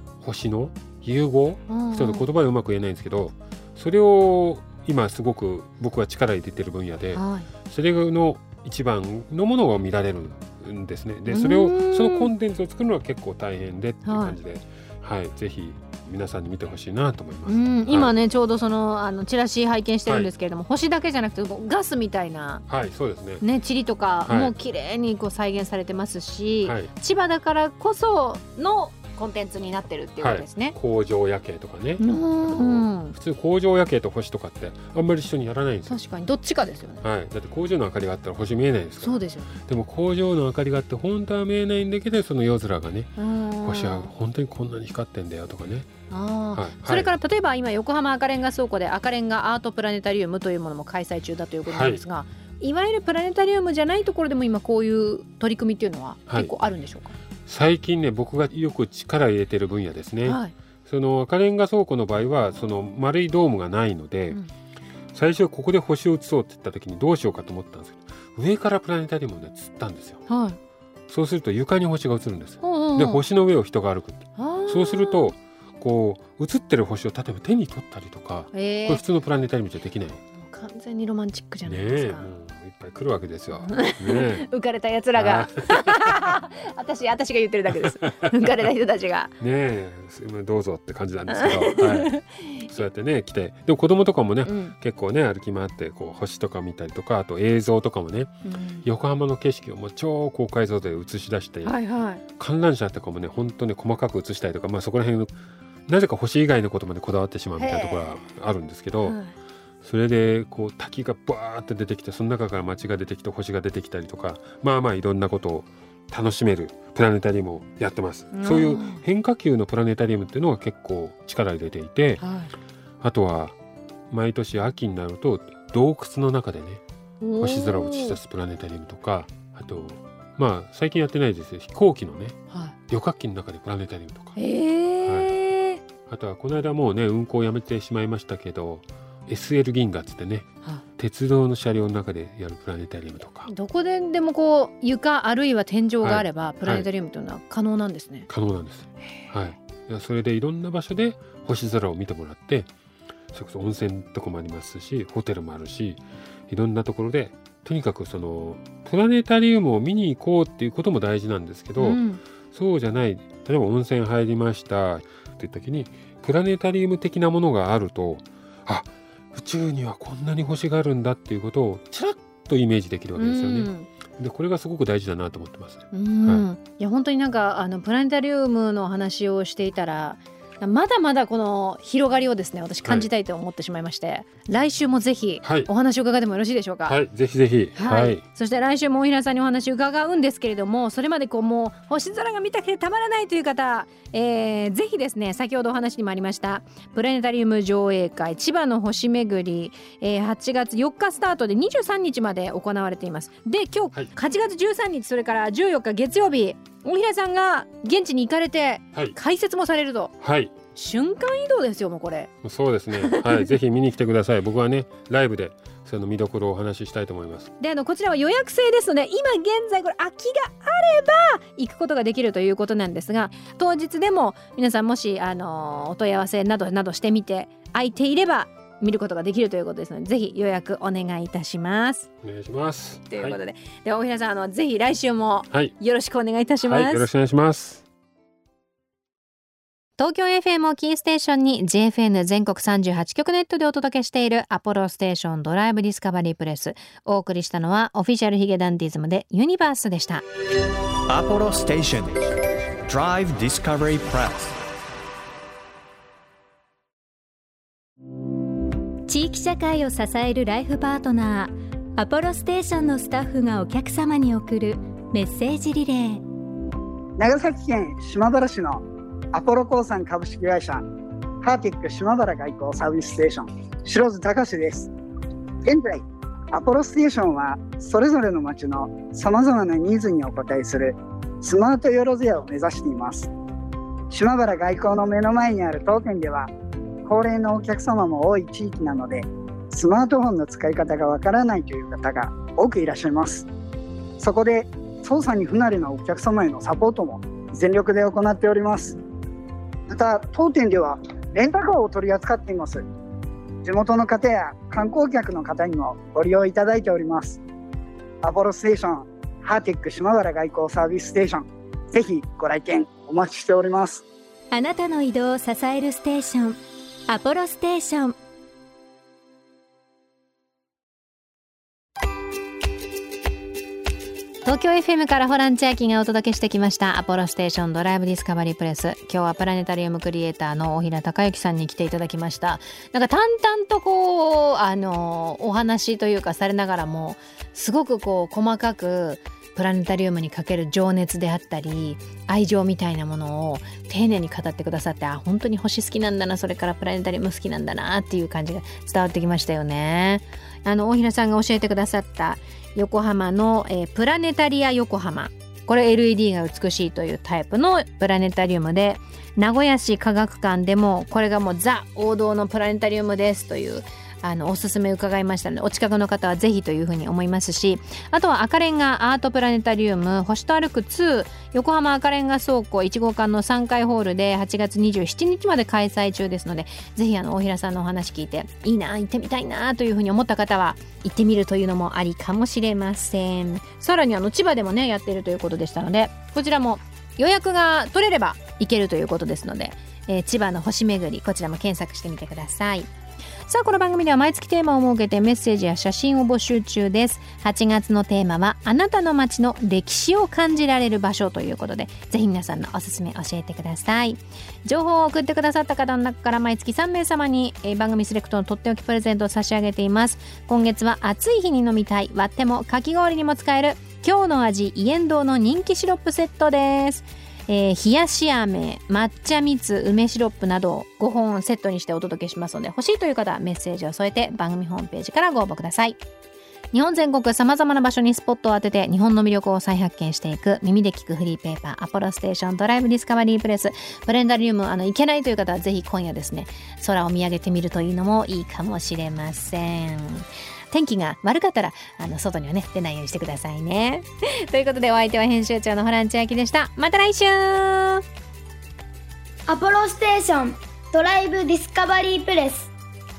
星の融合うん。ちょっと言葉でうまく言えないんですけどそれを今すごく僕は力入れてる分野ではい。それの一番のものが見られるんですね。でそれをうん。そのコンテンツを作るのは結構大変でっていう感じで、はいぜひ皆さんに見てほしいなと思います。うん、今はい、ねちょうどそのあのチラシ拝見してるんですけれども、星だけじゃなくてガスみたいなはい、そうですね。ね塵とかはいも綺麗にこう再現されてますし、はい、千葉だからこそのコンテンツになってるっていうことですね。工場夜景とかね、うん普通工場夜景と星とかってあんまり一緒にやらないんですよ。確かにどっちかですよね。はい、だって工場の明かりがあったら星見えないですそうですよね。でも工場の明かりがあって本当は見えないんだけどその夜空がね星は本当にこんなに光ってんだよとかね、あー。はい。それから例えば今横浜赤レンガ倉庫で赤レンガアートプラネタリウムというものも開催中だということなんですが、い、わゆるプラネタリウムじゃないところでも今こういう取り組みっていうのははい。結構あるんでしょうか？最近ね僕がよく力入れてる分野ですね、はい。その赤レンガ倉庫の場合はその丸いドームがないので、うん。最初ここで星を映そうって言った時にどうしようかと思ったんですけど上からプラネタリウムで釣ったんですよ。はい。そうすると床に星が映るんですで星の上を人が歩くそうするとこう映ってる星を例えば手に取ったりとか、え。ーこれ普通のプラネタリウムじゃできない。ね完全にロマンチックじゃないでえ、すか。うんいっぱい来るわけですよ。ねえ。浮かれた奴らが。私私が言ってるだけです。浮かれた人たちが。ねえすどうぞって感じなんですけど、はい、そうやってね来て。でも子供とかもね、うん。結構ね歩き回ってこう星とか見たりとかあと映像とかもね横浜の景色をもう超高解像度で映し出して、はいはい。観覧車とかもね本当に細かく映したりとか、まあ、そこら辺のなぜか星以外のことまでこだわってしまうみたいなところがあるんですけど、はい。それでこう滝がバーって出てきてその中から街が出てきて星が出てきたりとかまあまあいろんなことを楽しめるプラネタリウムをやってます。うん。そういう変化球のプラネタリウムっていうのが結構力入れていてはあとは毎年秋になると洞窟の中でねい星空を映し出すプラネタリウムとかあとまあ最近やってないですけど飛行機のねは旅客機の中でプラネタリウムとか。いええあとはこの間もうね運行をやめてしまいましたけど SL 銀河っつってねは鉄道の車両の中でやるプラネタリウムとかどこででもこう床あるいは天井があればプラネタリウムというのは可能なんですね。可能なんです。はい。それでいろんな場所で星空を見てもらって、それこそ温泉とかもありますし、ホテルもあるし、いろんなところでとにかくそのプラネタリウムを見に行こうっていうことも大事なんですけど、うんそうじゃない。例えば温泉入りましたっていう時にプラネタリウム的なものがあると、あ、宇宙にはこんなに星があるんだっていうことをちらっとイメージできるわけですよね。うんでこれがすごく大事だなと思ってます。うんいや本当になんかあのプラネタリウムの話をしていたらまだまだこの広がりをですね私感じたいと思ってしまいまして、来週もぜひはい。お話を伺ってもよろしいでしょうか？はい、ぜひぜひ。はい、はい。そして来週も大平さんにお話を伺うんですけれどもそれまでこうもう星空が見たくてたまらないという方、えーぜひですね先ほどお話にもありましたプラネタリウム上映会千葉の星巡り、えー8月4日スタートで23日まで行われています。で今日はい。8月13日それから14日月曜日大平さんが現地に行かれてはい。解説もされるとはい。瞬間移動ですよもうこれそうですね。はい、ぜひ見に来てください。僕はね、ライブでその見どころをお話ししたいと思います。であのこちらは予約制ですので今現在これ空きがあれば行くことができるということなんですが当日でも皆さんもしあのお問い合わせなどなどしてみて空いていれば見ることができるということですのでぜひ予約お願いいたします。お願いします。ということで、では大平さんあのぜひ来週もはい。よろしくお願いいたします。はい、よろしくお願いします。東京 FM をキーステーションに JFN 全国38局ネットでお届けしているアポロステーションドライブディスカバリープレスお送りしたのはオフィシャルヒゲダンディズムでユニバースでした。Apollo Station Drive Discovery Press 地域社会を支えるライフパートナーアポロステーションのスタッフがお客様に送るメッセージリレー。長崎県島原市のアポロ鉱産株式会社ハーティック島原外交サービスステーション白津隆です。現在アポロステーションはそれぞれの町のさまざまなニーズにお応えするスマートよろずやを目指しています。島原外交の目の前にある当店では高齢のお客様も多い地域なのでスマートフォンの使い方がわからないという方が多くいらっしゃいます。そこで操作に不慣れなお客様へのサポートも全力で行っております。また当店ではレンタカーを取り扱っています。地元の方や観光客の方にもご利用いただいております。アポロステーションハーティック島原外交サービスステーションぜひご来店お待ちしております。あなたの移動を支えるステーション。アポロステーション東京 FM からホラン千秋がお届けしてきました。アポロステーションドライブディスカバリープレス。今日はプラネタリウムクリエイターの大平孝之さんに来ていただきました。なんか淡々とこうあのお話というかされながらもすごくこう細かくプラネタリウムにかける情熱であったり愛情みたいなものを丁寧に語ってくださってあ本当に星好きなんだなそれからプラネタリウム好きなんだなっていう感じが伝わってきましたよね。あの大平さんが教えてくださった横浜の、えープラネタリア横浜これ LED が美しいというタイプのプラネタリウムで名古屋市科学館でもこれがもうザ王道のプラネタリウムですというあのおすすめ伺いましたのでお近くの方はぜひというふうに思いますしあとは赤レンガアートプラネタリウム星と歩く2横浜赤レンガ倉庫1号館の3階ホールで8月27日まで開催中ですのでぜひあの大平さんのお話聞いていいな行ってみたいなというふうに思った方は行ってみるというのもありかもしれません。さらにあの千葉でもねやっているということでしたのでこちらも予約が取れれば行けるということですので、えー千葉の星巡りこちらも検索してみてください。さあこの番組では毎月テーマを設けてメッセージや写真を募集中です。8月のテーマはあなたの街の歴史を感じられる場所ということでぜひ皆さんのおすすめ教えてください。情報を送ってくださった方の中から毎月3名様に、え番組セレクトのとっておきプレゼントを差し上げています。今月は暑い日に飲みたい割ってもかき氷にも使える今日の味イエンドウの人気シロップセットです。えー冷やし飴抹茶蜜梅シロップなど5本セットにしてお届けしますので欲しいという方はメッセージを添えて番組ホームページからご応募ください。日本全国さまざまな場所にスポットを当てて日本の魅力を再発見していく耳で聞くフリーペーパーアポロステーションドライブディスカバリープレスプレンダリウムあの行けないという方はぜひ今夜ですね空を見上げてみるというのもいいかもしれません。天気が悪かったらあの外にはね出ないようにしてくださいね。ということでお相手は編集長のホラン千秋でした。また来週。アポロステーションドライブディスカバリープレス。